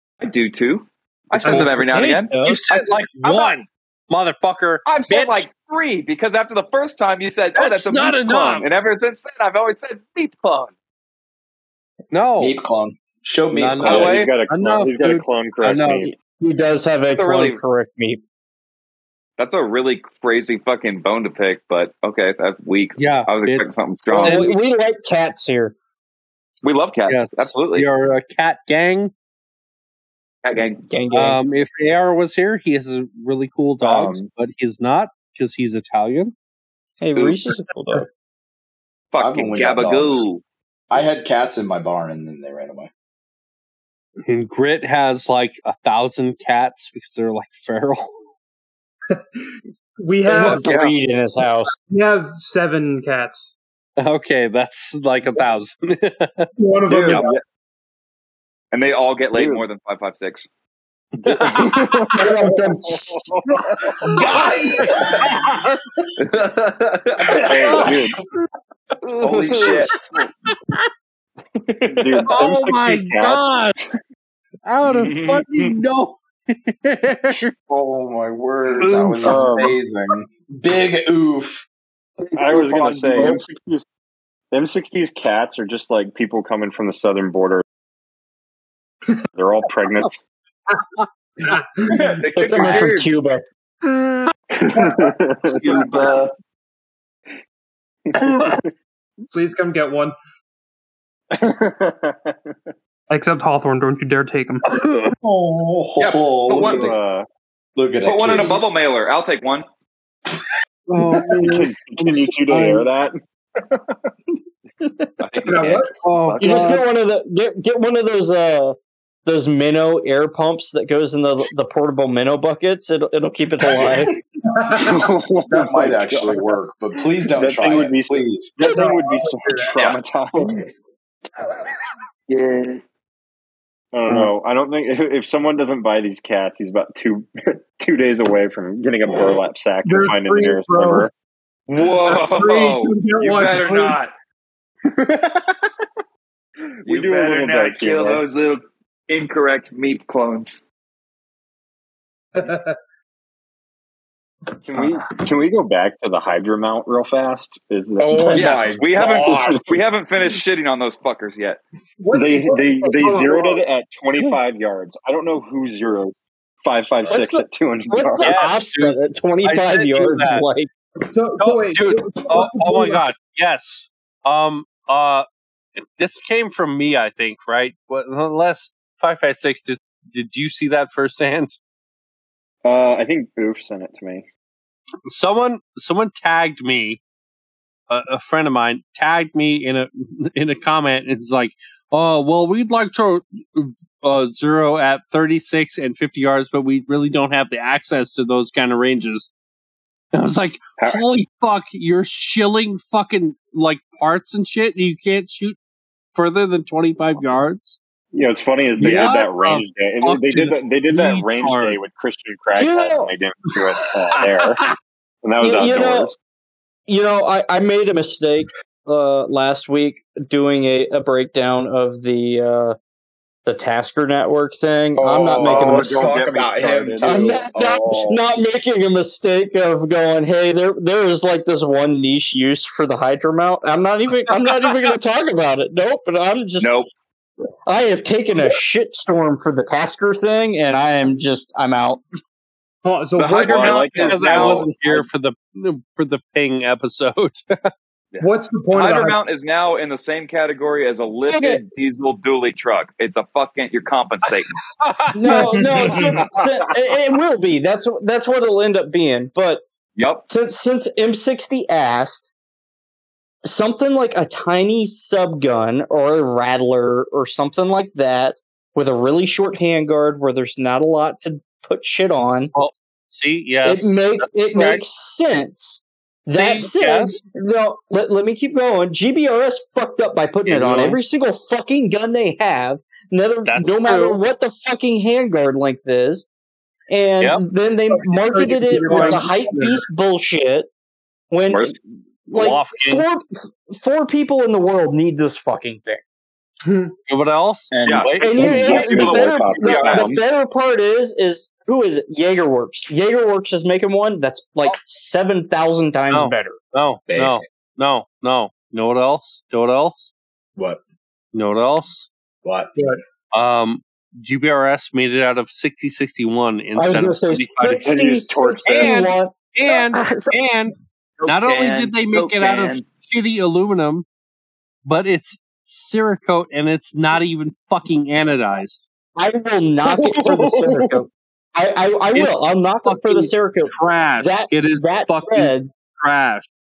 I do too. I send them every now and Hey, again. You Does. said like I'm not- one, motherfucker. I've Bitch. said like three because after the first time you said, "Oh, That's that's, a not meat enough. clone," and ever since then I've always said "meat clone." No, Meep clone. Show Meep None clone. of yeah, he's it. got a clone, Enough, he's got dude. a clone correct Enough. Meep. He does have a That's a clone really- correct Meep. That's a really crazy fucking bone to pick, but okay, that's weak. yeah, I was bitch. expecting something strong. Oh, Send we, we like cats here. we love cats, Yes. absolutely. We are a cat gang. Cat gang. Gang gang. Um, if AR was here, he has a really cool dogs, Um, but he's not because he's Italian. hey, who- Reese is a cool dog. Fucking only got dogs. gabagoo. I had cats in my barn and then they ran away. And Grit has like a thousand cats because they're like feral. We He had have a breed in his house. we have seven cats. okay, that's like a thousand. One of Dude, them is And they all get laid Dude. more than five five six. Hey, Holy shit. dude, dude, oh M60's my cats, god! Out of fucking no. Oh my word. That was Um, amazing. Big oof. I was gonna say Bonzo. M60s. M60s cats are just like people coming from the southern border. They're all pregnant. they They're could be coming from weird. Cuba. uh, Cuba. Please come get one. Except Hawthorne, don't you dare take him. Oh, Yeah, look, one- at the, Uh, look at Put it, one in a kitties. bubble mailer. I'll take one. Oh, man. can, can you two day air that? I think you Yeah, can. what? oh You just God. get one of the get get one of those uh those minnow air pumps that goes in the the portable minnow buckets. It'll it'll keep it alive. That might actually work, but please don't Oh That try thing it. would be- please. That thing would be so traumatizing. I don't know. I don't think if, if someone doesn't buy these cats, he's about two two days away from getting a burlap sack They're to find in the free, nearest bro. river. Whoa! Free, come get Oh, You one, better please. not. We you do a better little not bit, kill Caleb. those little incorrect meat clones. Can we can we go back to the Hydra mount real fast? Is that Oh, Yes, my we gosh. haven't we haven't finished shitting on those fuckers yet. they they they hold on, zeroed hold it at twenty five yards. I don't know who zeroed five five What's six the- at two hundred What's yards. the Yeah, offset at I 25 said yards? that. Like, So, Oh, so wait, dude. what's the- Oh, what's the oh my deal? god, yes. Um. Uh. This came from me, I think. Right? But unless five five six, did did you see that firsthand? Uh, I think Boof sent it to me. Someone someone tagged me. A, a friend of mine tagged me in a in a comment and it's like, "Oh, well, we'd like to uh, zero at thirty six and fifty yards, but we really don't have the access to those kind of ranges." And I was like, How- holy fuck, you're shilling fucking like parts and shit. and You can't shoot further than 25 yards. Yeah, what's funny is they Yeah. did that range day. Fuck and They did you, that. They did that retard. range day with Christian Craighead, Yeah. and they didn't do it uh, there. And that was You- outdoors. you know- you know, I, I made a mistake uh, last week doing a, a breakdown of the uh, the Tasker Network thing. I'm not making a oh, let's mistake. don't talk get me about him started. too. I'm not, not, Oh. not making a mistake of going, hey, there there is like this one niche use for the Hydra mount. I'm not even I'm not even gonna talk about it. Nope, but I'm just Nope. I have taken a shitstorm for the Tasker thing and I am just I'm out. Hold on, so The what Hydra are- mount is Because I now- wasn't here for the for the ping episode. what's the point of Hydra the mount is now in the same category as a lifted Okay. diesel dually truck. It's a fucking you're compensating. No, no, since, since, it, it will be. That's that's what it'll end up being. But yep. since since M60 asked something like a tiny subgun or a rattler or something like that with a really short handguard where there's not a lot to put shit on. See, yes. It makes it correct. makes sense. See, That said, no, let, let me keep going. GBRS fucked up by putting Yeah, it on no. every single fucking gun they have, no, That's no matter true. what the fucking handguard length is. And Yep. then they Fucking marketed thirty it with grand. the hype beast bullshit when Where's- like Lofkin. four, four people in the world need this fucking thing. What else? And Yeah. Wait, And, you, and Walk the, people away, better, Pop. no, Yeah. the better part is, is who is it? Jaegerworks. Jaegerworks is making one that's like 7,000 times Oh. No. better. no, no, based. no, no. Know what else? Know what else? What? Know what else? What? Um, GBRS made it out of 6061 instead I of was going to say uh, 35 Then you just torch that. And- 61. And and not only did they make it out of Cocaine. shitty aluminum, but it's Cerakote and it's not even fucking anodized. I will knock it for the Cerakote. I, I, I It's will. I'll knock it for the fucking Cerakote. Trash. That- it is That fucking said, trash.